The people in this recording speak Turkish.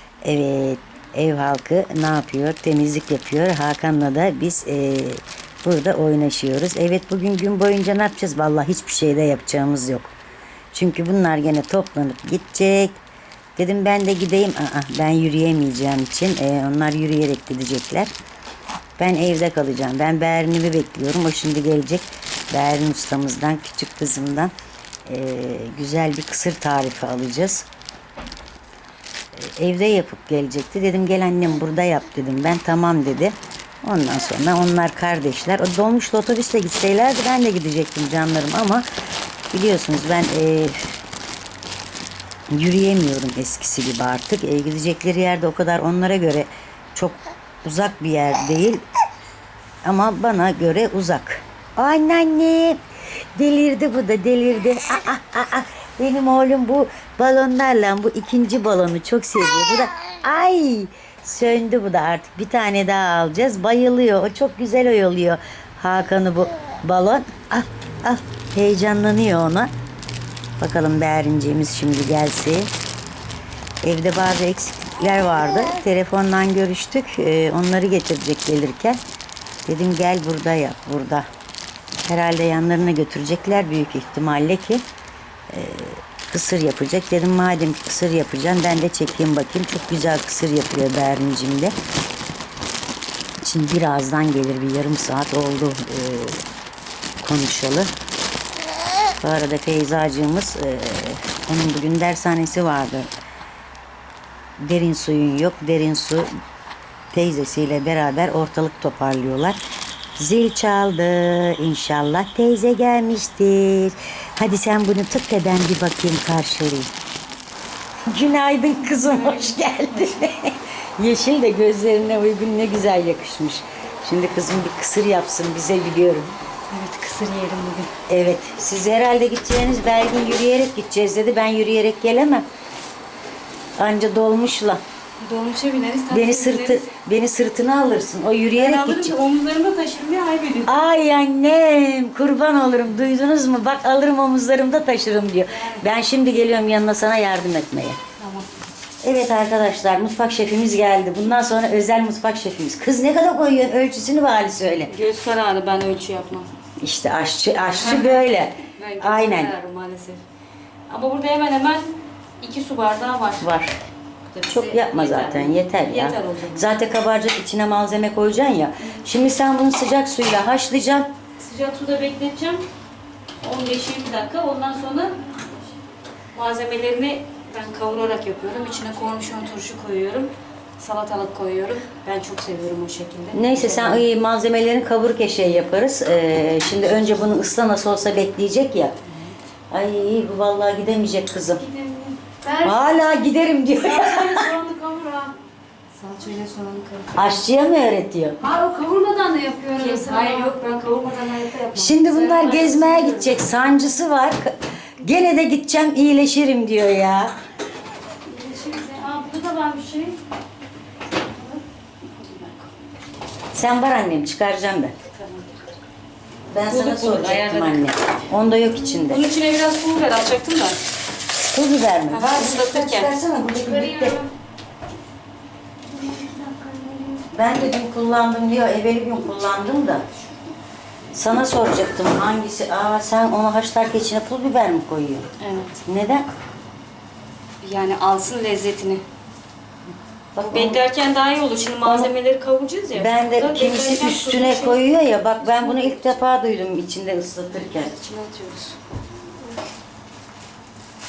Evet, ev halkı ne yapıyor? Temizlik yapıyor. Hakan'la da biz e, burada oynaşıyoruz. Evet, bugün gün boyunca ne yapacağız? Vallahi hiçbir şey de yapacağımız yok. Çünkü bunlar gene toplanıp gidecek. Dedim ben de gideyim. Aa, ben yürüyemeyeceğim için e, onlar yürüyerek gidecekler. Ben evde kalacağım. Ben Berin'i bekliyorum. O şimdi gelecek. Berin ustamızdan, küçük kızımdan eee, güzel bir kısır tarifi alacağız. Eee, Evde yapıp gelecekti. Dedim gel annem burada yap dedim. Ben tamam dedi. Ondan sonra onlar kardeşler. O dolmuşla otobüsle gitseylerdi ben de gidecektim canlarım ama biliyorsunuz ben eee, yürüyemiyorum eskisi gibi artık. E, gidecekleri yerde o kadar onlara göre çok uzak bir yer değil. Ama bana göre uzak. Anneanne delirdi bu da delirdi. Aa, aa, aa. Benim oğlum bu balonlarla bu ikinci balonu çok seviyor. Bu da ay söndü bu da artık. Bir tane daha alacağız. Bayılıyor. O çok güzel oyalıyor Hakan'ı bu balon. Ah ah heyecanlanıyor ona. Bakalım Berinciğimiz şimdi gelsin. Evde bazı eksiklikler vardı. Telefondan görüştük. Ee, onları getirecek gelirken. Dedim gel burada yap burada. Herhalde yanlarına götürecekler büyük ihtimalle ki e, kısır yapacak. Dedim madem kısır yapacaksın ben de çekeyim bakayım. Çok güzel kısır yapıyor Bernincim de. Şimdi birazdan gelir bir yarım saat oldu e, konuşalı. Bu arada Feyzacığımız e, onun bugün dershanesi vardı. Derin suyun yok. Derin su teyzesiyle beraber ortalık toparlıyorlar. Zil çaldı. İnşallah teyze gelmiştir. Hadi sen bunu tut da ben bir bakayım karşılayayım. Günaydın kızım hoş geldin. Yeşil de gözlerine uygun ne güzel yakışmış. Şimdi kızım bir kısır yapsın bize biliyorum. Evet kısır yiyelim bugün. Evet siz herhalde gideceğiniz Belgin yürüyerek gideceğiz dedi. Ben yürüyerek gelemem. Anca dolmuşla. Dolmuşa bineriz. taksiye Beni sırtı bineriz. beni sırtına alırsın. O Ben yürüyerek alırım gidecek. ki omuzlarımda taşırım ayıp ediyorum. Ay annem kurban olurum duydunuz mu? Bak alırım omuzlarımda taşırım diyor. Ben şimdi geliyorum yanına sana yardım etmeye. Tamam. Evet arkadaşlar mutfak şefimiz geldi. Bundan sonra özel mutfak şefimiz. Kız ne kadar koyuyorsun ölçüsünü bari söyle. Göz kararı ben ölçü yapmam. İşte aşçı aşçı böyle. Ben göz Aynen kararı maalesef. Ama burada hemen hemen iki su bardağı var. var. Tabii Çok size yapma yeter. zaten yeter ya. Yeter. Zaten kabarcık içine malzeme koyacaksın ya. Şimdi sen bunu sıcak suyla haşlayacaksın. Sıcak suda bekleteceğim. 15-20 dakika. Ondan sonra malzemelerini ben kavurarak yapıyorum. İçine kornişon turşu koyuyorum. Salatalık koyuyorum. Ben çok seviyorum o şekilde. Neyse sen iyi malzemelerin kavururken şey yaparız. Ee, şimdi önce bunu ısla nasıl olsa bekleyecek ya. Ay vallahi gidemeyecek kızım. Ver Hala giderim diyor. salçayla soğanı kavur ha. Salçayla soğanı kavur. Aşçıya mı öğretiyor? Ha o kavurmadan da yapıyor mesela. Hayır yok ben kavurmadan hayatta yapmam. Şimdi bunlar gezmeye gidecek. Sancısı var. Gene de gideceğim iyileşirim diyor ya. Şimdi, aa burada da var bir şey. Sen var annem çıkaracağım ben. Ben sana Bulduk, bulduk, soracaktım ayarladık. anne. Onda yok içinde. Bunun içine biraz pul biber atacaktım da. Pul biber mi? Aha, ıslatırken. Versene bitti. Ben de dün kullandım diyor. Evveli gün kullandım da. Sana soracaktım hangisi? Aa sen onu haşlarken içine pul biber mi koyuyorsun? Evet. Neden? Yani alsın lezzetini. Bak onu- Beklerken daha iyi olur. Şimdi malzemeleri kavuracağız ya. ben de Burada kimisi üstüne şey- koyuyor ya. Bak ben bunu ilk defa duydum içinde ıslatırken. İçine atıyoruz.